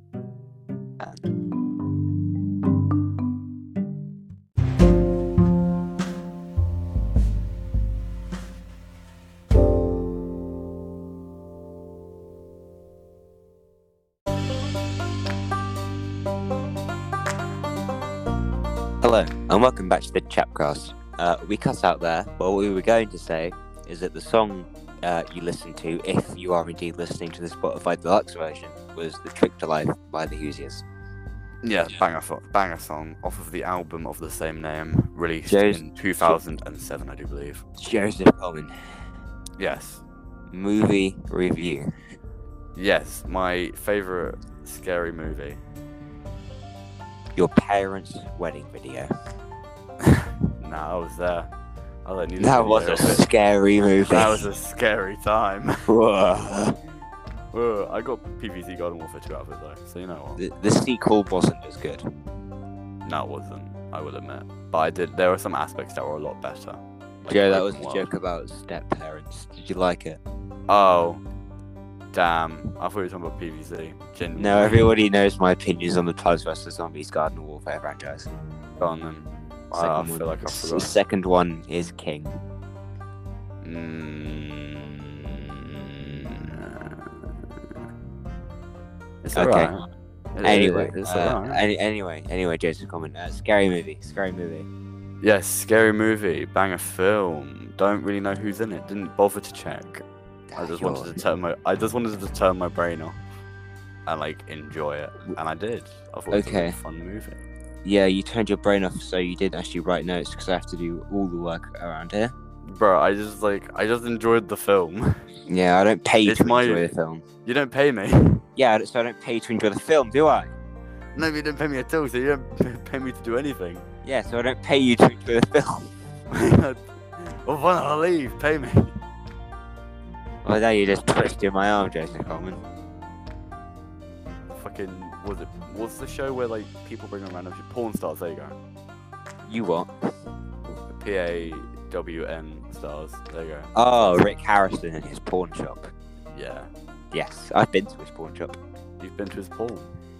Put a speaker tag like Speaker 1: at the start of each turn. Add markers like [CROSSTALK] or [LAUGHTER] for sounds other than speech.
Speaker 1: Hello, and welcome back to the Chapcast. Uh, we cut out there, but what we were going to say is that the song uh, you listened to, if you are indeed listening to the Spotify Deluxe version, was The Trick to Life by The Hoosiers.
Speaker 2: Yeah, banger, fo- banger song off of the album of the same name, released
Speaker 1: Joe's-
Speaker 2: in 2007, I do believe.
Speaker 1: Joseph Coleman,
Speaker 2: Yes,
Speaker 1: movie review.
Speaker 2: yes, my favorite scary movie.
Speaker 1: Your parents' wedding video.
Speaker 2: Nah, I was there. I don't need to
Speaker 1: That
Speaker 2: be
Speaker 1: was
Speaker 2: there,
Speaker 1: a
Speaker 2: but
Speaker 1: scary movie.
Speaker 2: that was a scary time.
Speaker 1: [LAUGHS] Whoa.
Speaker 2: Whoa, I got PVC Golden War for two out of it though, so you know what?
Speaker 1: The, the sequel wasn't as good.
Speaker 2: No, it wasn't. I will admit, but I did. There were some aspects that were a lot better. like
Speaker 1: Joe, that
Speaker 2: open
Speaker 1: was a
Speaker 2: world.
Speaker 1: joke about step parents. Did you like it?
Speaker 2: Oh, damn! I thought you were talking about PVC. Genuinely.
Speaker 1: No, everybody knows my opinions on the Plants vs. Zombies Garden Warfare franchise. Um,
Speaker 2: Go on then. I
Speaker 1: Second one.
Speaker 2: feel like I
Speaker 1: S-
Speaker 2: forgot.
Speaker 1: Second one is King.
Speaker 2: Mm. It's
Speaker 1: Okay.
Speaker 2: alright. It-
Speaker 1: Anyway,
Speaker 2: it- it's
Speaker 1: uh,
Speaker 2: alright.
Speaker 1: any- anyway, anyway, Joseph comment. Uh, scary movie, scary movie.
Speaker 2: Yes, scary movie, banger film. Don't really know who's in it. Didn't bother to check. I just wanted to turn my I just wanted to turn my brain off and like enjoy it, and I did. I thought it
Speaker 1: Okay.
Speaker 2: was a fun movie.
Speaker 1: Yeah, you turned your brain off, so you did actually write notes because I have to do all the work around here.
Speaker 2: Bro, I just like I just enjoyed the film. [LAUGHS]
Speaker 1: Yeah, I don't pay you
Speaker 2: It's
Speaker 1: to
Speaker 2: my-
Speaker 1: enjoy the film.
Speaker 2: You don't pay me. [LAUGHS]
Speaker 1: Yeah, so I don't pay you to enjoy the film, do I?
Speaker 2: No, you don't pay me at all. So you don't [LAUGHS] pay me to do anything.
Speaker 1: Yeah, so I don't pay you to enjoy the film. [LAUGHS]
Speaker 2: well, why not I leave? Pay me. [LAUGHS]
Speaker 1: Well, now you just twisted my arm, Jason Coleman.
Speaker 2: Fucking what was it? What's the show where like people bring on random shit? porn stars? There you go.
Speaker 1: You what?
Speaker 2: P A W N stars. There you go.
Speaker 1: Oh, Rick Harrison and his pawn shop.
Speaker 2: Yeah,
Speaker 1: Yes, I've been to his pawn shop.
Speaker 2: you've been to his porn.